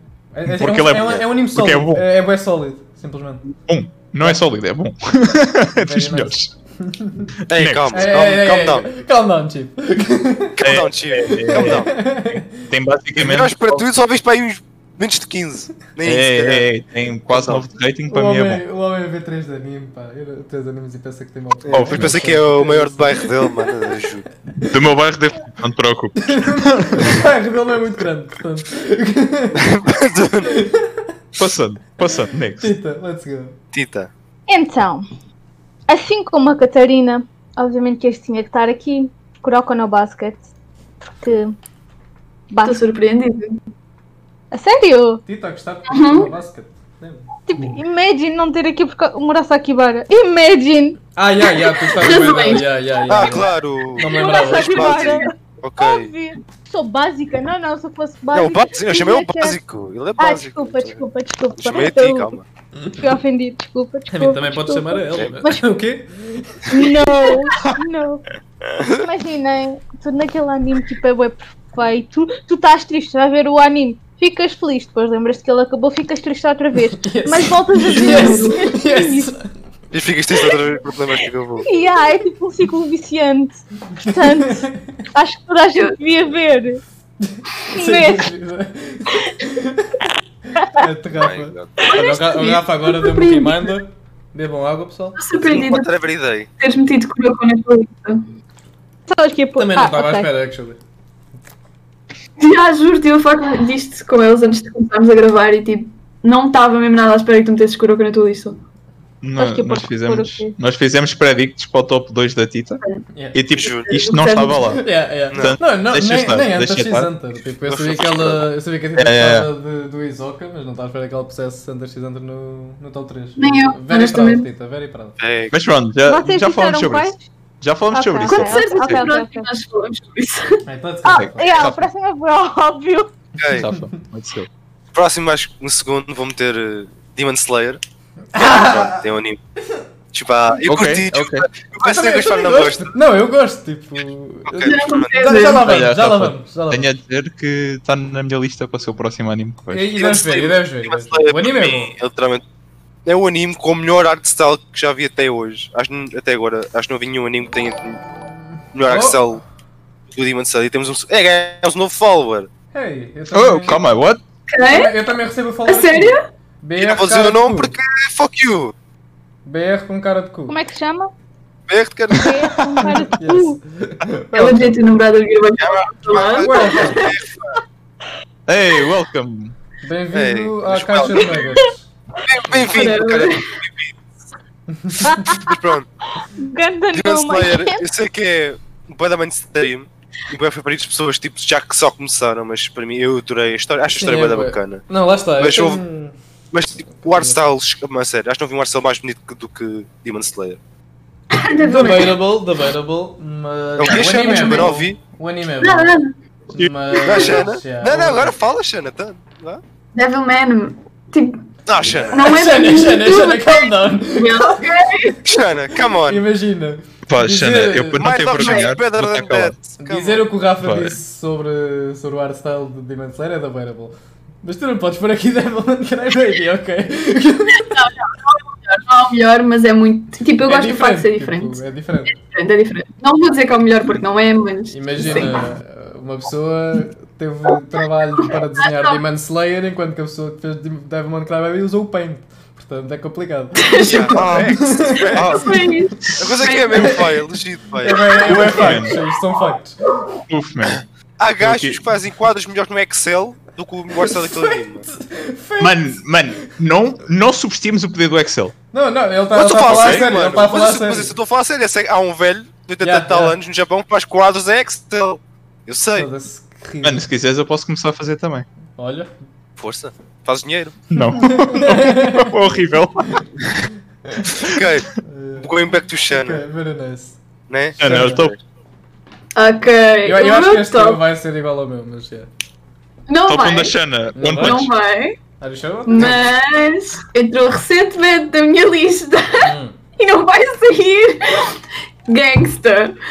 É, é- Porque é um, ele é é um- bom. é um anime Porque sólido. é bom. É, é bué sólido, simplesmente. Bom, não é sólido, é bom. É dos Very melhores. Ei, Next. calma, Ei, ei, calma, calm ei, down. Calm down, tipo. Calm down, chill. Calm down. Tem Melhores basicamente. para tu só vês para aí uns menos de 15. Nem isso, se calhar. É, é, tem quase Calm down. 9 de rating, O para mim é bom. homem, o homem vê 3 de anime, pá. Eu- Três animes e pensa que tem uma opinião. Oh, Depois pensei que é o maior de bairro dele, mano. eu juro. Do meu bairro, devo... não te preocupes. Ah, o dele não é muito grande, portanto. Passando, passando, next. Tita, let's go. Tita. Então, assim como a Catarina, obviamente que este tinha que estar aqui, Kuroko no Basket, porque... Estou Basket. surpreendida. A sério? Tita, a gostar de uhum. basket. Tipo, imagine não ter aqui porque o Murasaki Bara. Imagine! Ah, já, já, tu estás bem. Razões. Yeah, yeah, yeah. Ah, claro! é Não me lembrava. Murasaki Bara! Ok. Óbvio! Sou básica, não, não, se eu fosse É básica. o básico, eu chamei o tinha que- básico. Ele é Ah, básico. desculpa, desculpa, desculpa. Chamei a ti, Eu calma. Fui ofendido, desculpa, A desculpa. mim também podes chamar desculpa. a ela. desculpa. Mas o quê? Não, não. Imaginem, tu naquele anime tipo é bué perfeito, tu estás triste, vai ver o anime, ficas feliz, depois lembras-te que ele acabou, ficas triste outra vez, Yes. mas voltas a ver. Yes, yes. E ficas triste outra vez com o problema que eu vou. E ah, é tipo um ciclo viciante. Portanto, acho que toda a gente devia ver. Sem dúvida. É de Rafa. Olha, o Ra- o Rafa agora deu-me queimando. Bebam água, pessoal. Estou Não surpreendida pode ter every day. por teres metido Kuroko na tua lista. Sabes que é por... Também não estava ah, à ok. espera, actually. Já juro, tive a falar disto com eles antes de começarmos a gravar e tipo, não estava mesmo nada à espera que tu metesses Kuroko na tua lista. Nó- Acho que é nós, por- fizemos, por aqui. nós fizemos predicts para o top 2 da Tita Yeah. e tipo, Juro. isto não estava lá. Yeah, yeah. Não. Não, não, Deixa nem, estar, nem antes deixa X estar. Hunter. Tipo, eu Deixa sabia que estar. ela. Eu sabia que a É, é, é. Tita gostava de- do Isoca, mas não estava à espera que ela pusesse Hunter X Hunter no, no top 3. Nem eu, Very proud, honestamente. Tita, very proud. É, Mas pronto, já, Vocês já falamos disseram sobre quais? isso. Já falamos Ok. sobre isso. Quando disseres ok, okay, ok, okay, ok. nós falamos sobre isso. Right, let's go. Ah, Ok. é, a próxima foi óbvio. ok. Já falamos, aconteceu. Próximo, acho que no segundo, vou meter eh, Demon Slayer. Pronto, Tem um anime. Tipo, ah, eu Ok, curti. ok. Eu quase também- sei gostar, também não gosto. gosto. Não, eu gosto, tipo. eu- Ok. tá Já aconteceu. Já, já Então, lá Olha, vamos, já lá Rafa, vamos. Já lá Tenho vamos. a dizer que está na minha lista para o seu próximo anime. que vai. E e deves ver, e deves ver. e Demon deves ver. Slayer, O anime para é mim, bom. é literalmente. É o anime com o melhor art style que já vi até hoje. Acho, que até agora, acho que não vi nenhum anime que tenha o melhor art Oh. style do Demon Slayer. E temos um. É, é um novo follower. Hey, eu também. Oh, calma, what? Ok? Eu também recebo a falar. A aqui. sério? BR Eu não vou dizer É cara o de nome cu. porque. Fuck you! BR com cara de cu. Como é que se chama? Berto, cara. É, um cara de cu. Yes. Ela devia ter namorado a é? gravar. Welcome. Hey, welcome! Bem-vindo Ei, à mas caixa de calma. nuggets. Bem-vindo, cara. Mas pronto. Ganda Demon numa. Slayer, eu sei que é um boi da mainstream e boi favorito de pessoas tipo, já que só começaram, mas para mim eu adorei a história, acho a Sim, história é bué da bué. bacana. Não, lá está. eu Mas tenho- um Mas tipo, o art style, escapa-me a sério, acho que não vi um art style mais bonito que- do que Demon Slayer. Debatable, debatable, mas. É um o bicho, anime mas é eu não bom. vi. O anime é Nada, bom. nada. Mas. Não, Xana. yeah, Não, não, vou- agora fala, Xana. Tá, vá. Devilman, tipo, Não, Xana. não é Xana, bem Xana, tudo. Xana, calm down. Xana, come on. Imagina. Pá, Dizer- Xana, eu para não Mais ter opções vergonha. vou better than estar calado. that. Come Dizer on. o que o Rafa Vai. disse sobre, sobre o art style de Demon Slayer é da Bearable. Mas tu não podes pôr aqui Devilman Crybaby, é ok? Não é o melhor, mas é muito. Tipo, eu gosto do facto de ser diferente, tipo, diferente. é diferente. Diferente, É diferente. Não vou dizer que é o melhor porque não é, mas. Imagina, uma pessoa teve trabalho para desenhar Demon Slayer enquanto que a pessoa que fez Devilman Crybaby usou o Paint. Portanto, é complicado. Yeah, facts. Ah, Sim. A coisa aqui é mesmo, pai. É legítimo, pai. É, bem- é bem factos, isto são factos. Ah, uf, man. Há gajos que fazem quadros melhores no Excel do que o gosta daquele anime. Mano, mano, não, não subestimes o poder do Excel. Não, não, ele está Mas ele estou tá a a falar a falar sério, sério, ele mano. está a falar a Mas mas isso eu sério. estou a falar sério. é sério. Há um velho de 80 Yeah, e tal yeah. anos no Japão que faz quadros em Excel. Eu sei. Foda-se, que ridículo. Mano, se quiseres eu posso começar a fazer também. Olha. Força. Faz dinheiro. Não. É horrível. Ok. eh, Going back to Shana, Ok, very nice. né? Não, não, eu tô- Ok. Eu, eu acho que este Top. teu vai ser igual ao meu, mas é. Não Top 1 vai. da Xana. Não vai? One Punch. Não vai. Are you sure? Mas entrou recentemente da minha lista Hum. e não vai sair. Gangsta.